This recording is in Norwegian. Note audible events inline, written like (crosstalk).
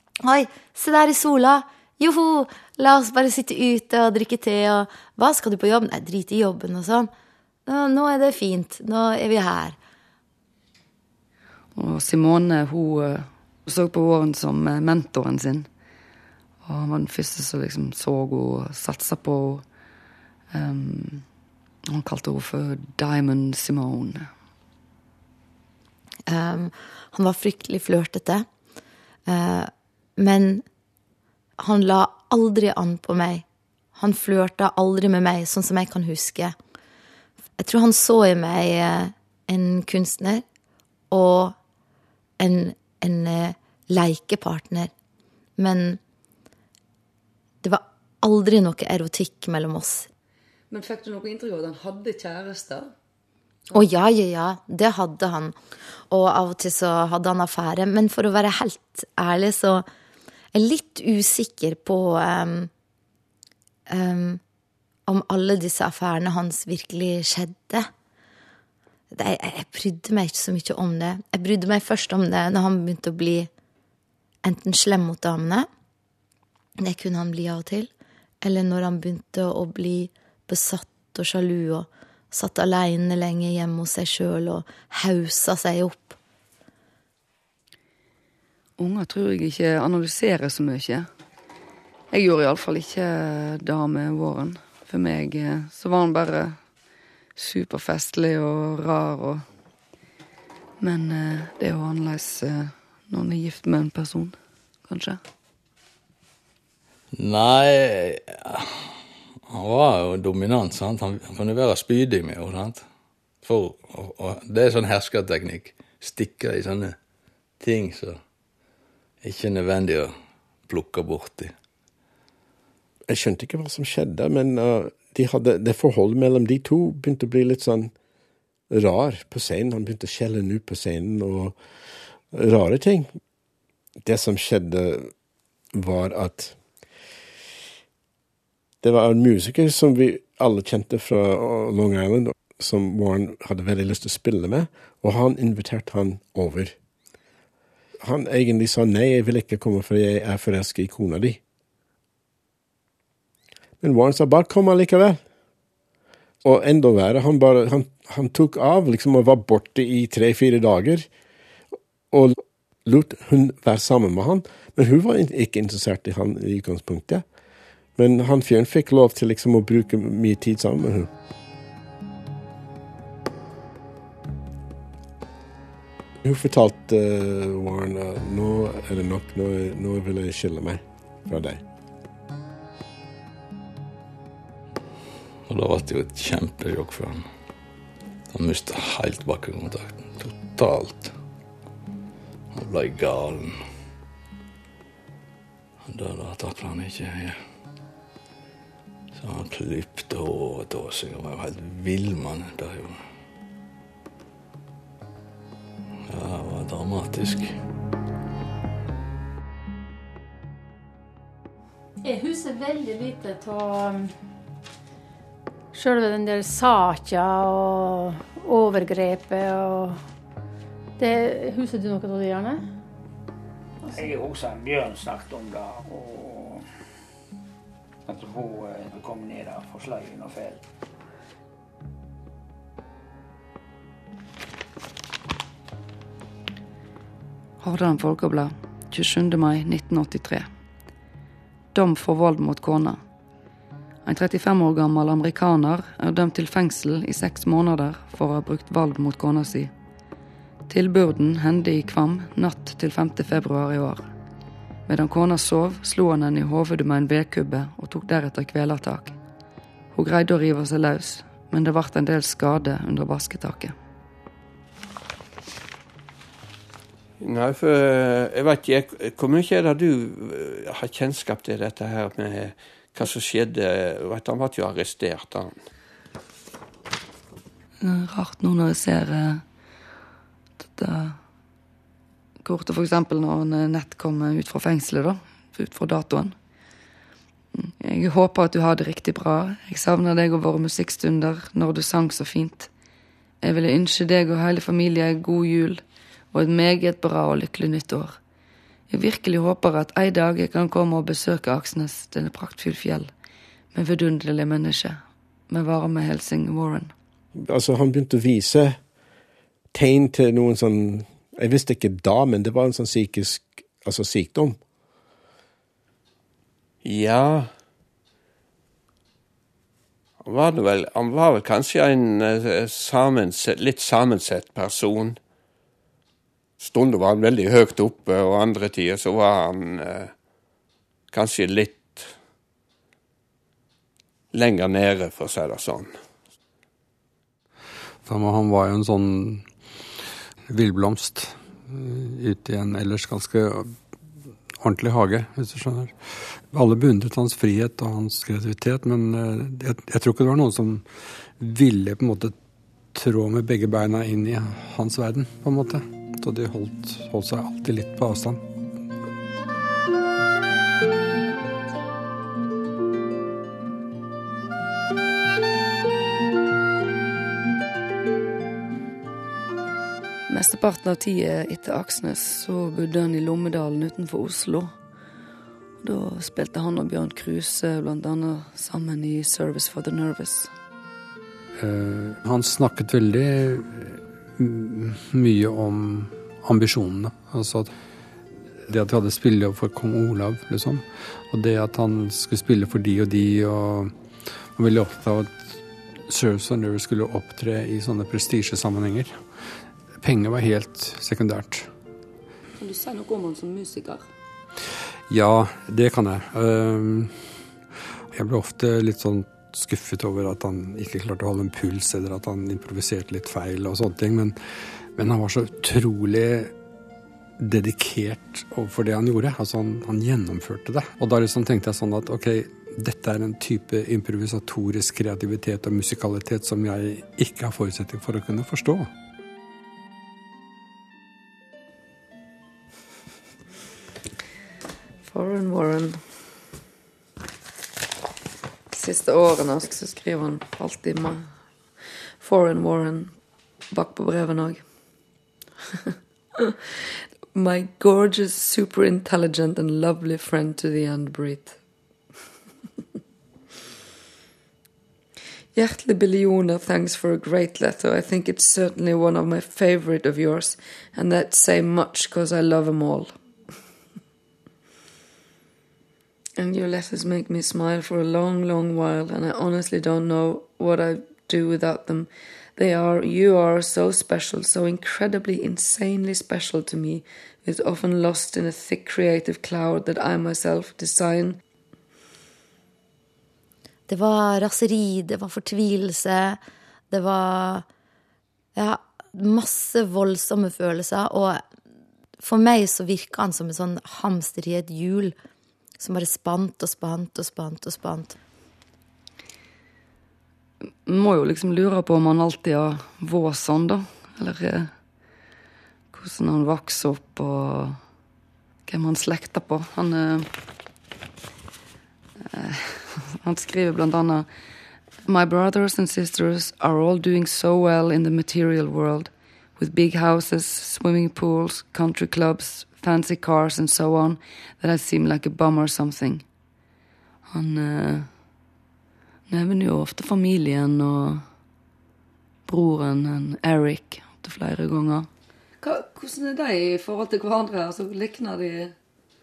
Oi, se der i sola! Joho! La oss bare sitte ute og drikke te og Hva, skal du på jobb? Nei, drit i jobben og sånn. Nå, er det fint. Nå er vi her. Og Simone hun eh, så på Warren som eh, mentoren sin. Og han var den første som liksom så henne og satsa på henne. Um, han kalte henne for Diamond Simone. Um, han var fryktelig flørtete. Uh, men han la aldri an på meg. Han flørta aldri med meg, sånn som jeg kan huske. Jeg tror han så i meg eh, en kunstner og en, en eh, leikepartner. Men det var aldri noe erotikk mellom oss. Men fikk du noe inntrykk av at han hadde kjæreste? Å ja, ja, ja, det hadde han. Og av og til så hadde han affære. Men for å være helt ærlig, så er jeg litt usikker på um, um, om alle disse affærene hans virkelig skjedde. det, jeg, jeg brydde meg ikke så mye om det. Jeg brydde meg først om det når han begynte å bli enten slem mot damene, det kunne han bli av og til, eller når han begynte å bli besatt og sjalu og satt aleine lenge hjemme hos seg sjøl og hausa seg opp. Unger tror jeg ikke analyserer så mye. Jeg gjorde iallfall ikke det med våren. For meg eh, så var han bare superfestlig og rar og Men eh, det er jo annerledes eh, når en er gift med en person, kanskje. Nei Han var jo dominant, sant. Han, kunne være spydig med henne. For, og, og, det er sånn herskerteknikk. Stikke i sånne ting som ikke er nødvendig å plukke borti. Jeg skjønte ikke hva som skjedde, men uh, de hadde, det forholdet mellom de to begynte å bli litt sånn rar på scenen. Han begynte å skjelle ut på scenen og rare ting. Det som skjedde, var at det var en musiker som vi alle kjente fra Long Island, som Warren hadde veldig lyst til å spille med, og han inviterte han over. Han egentlig sa nei, jeg vil ikke komme, for jeg er forelsket i kona di. Men Warren sa bare kom allikevel. Og enda verre, han, bare, han, han tok av liksom og var borte i tre-fire dager. Og lot hun være sammen med han, men hun var ikke interessert i han i utgangspunktet. Men han fyren fikk lov til liksom å bruke mye tid sammen med hun. Hun fortalte uh, Warren at nå er det nok, nå, nå vil jeg skille meg fra deg. Og da ble det jo et kjempesjokk for ham. Han mista helt bakkekontakten. Totalt. Han ble galen. Og da da takla han ikke jeg. Så han klipte håret til oss. Jeg var jo helt vill mann. Det er jo Ja, det var dramatisk. Jeg husker veldig lite av sjølve den der saka og overgrepet og det, Husker du noe av det, Jarne? Jeg husker en Bjørn snakket om det, og at hun eh, kom ned der for sløyen og feil. Hordaland Folkeblad, 27. mai 1983. Dom for vold mot kona. En 35 år gammel amerikaner er dømt til fengsel i seks måneder for å ha brukt vold mot kona si. Tilbyrden hendte i Kvam natt til 5. februar i år. Medan kona sov, slo han henne i hovedet med en vedkubbe og tok deretter kvelertak. Hun greide å rive seg løs, men det ble en del skade under basketaket. Nei, for eh, jeg vet ikke Hvor mye er det du eh, har kjennskap til dette her med hva som skjedde? Vet, han ble jo arrestert, han. Rart nå når jeg ser eh, dette kortet, eksempel når han nett kommer ut fra fengselet, da. Ut fra datoen. Mm, Jeg håper at du har det riktig bra. Jeg savner deg og våre musikkstunder når du sang så fint. Jeg ville ønske deg og hele familien god jul og et meget bra og lykkelig nytt år. Jeg virkelig håper at en dag jeg kan komme og besøke Aksnes, denne praktfulle fjell, med vidunderlige mennesker. Med varme hilsen Warren. Altså, han begynte å vise tegn til noen sånn Jeg visste ikke da, men det var en sånn psykisk altså sykdom. Ja Han var, det vel, han var vel kanskje en eh, sammensett, litt sammensett person. Stunder var han veldig høyt oppe, og andre tider så var han eh, kanskje litt lenger nede, for å si det sånn. Han var jo en sånn villblomst eh, ute i en ellers ganske ordentlig hage, hvis du skjønner. Alle beundret hans frihet og hans kreativitet, men eh, jeg, jeg tror ikke det var noen som ville på en måte trå med begge beina inn i hans verden, på en måte. Så de holdt, holdt seg alltid litt på avstand. Mesteparten av tida etter Aksnes så bodde han i Lommedalen utenfor Oslo. Da spilte han og Bjørn Kruse annet sammen i Service for the Nervous. Uh, han snakket veldig mm, mye om ambisjonene. Altså at det at vi hadde spillejobb for kong Olav, liksom. Og det at han skulle spille for de og de, og var veldig opptatt av at Service for the Nervous skulle opptre i sånne prestisjesammenhenger. Penger var helt sekundært. Kan du si noe om han som musiker? Ja, det kan jeg. Ehm, Jeg ble ofte litt sånn skuffet over at han ikke klarte å holde en puls, eller at han improviserte litt feil og sånne ting. Men, men han var så utrolig dedikert overfor det han gjorde. Altså han, han gjennomførte det. Og da liksom tenkte jeg sånn at ok, dette er en type improvisatorisk kreativitet og musikalitet som jeg ikke har forutsetning for å kunne forstå. Foreign Warren. Siste årene så skriver han alltid med Foreign Warren bak på brevene òg. (laughs) My gorgeous, super intelligent and lovely friend to the end, Brit. (laughs) Hjertelig billioner thanks for a great letter. I think it's certainly one of my favorite of yours, and that say much because I love 'em all. And your letters make me smile for a long, long while, and I honestly don't know what I'd do without them. They are, you are so special, so incredibly, insanely special to me, It's often lost in a thick creative cloud that I myself design. Det var raseri, det var fortvilelse, det var ja, masse voldsomme følelser. Og for meg så virka han som en sånn hamster i et hjul som bare spant og spant og spant og spant. Må jo liksom lure på om han alltid har vært sånn, da. Eller eh, hvordan han vokste opp, og hvem han slekta på. Han eh, eh, (laughs) Han skriver blant annet My brothers and sisters are all doing so well in the material world, with big houses, swimming pools, country clubs, fancy cars, and so on, that I seem like a bum or something. Han eh, nevner jo ofte familien og broren en Eric opptil flere ganger. hvordan er de i forhold til hverandre? Altså, Likner de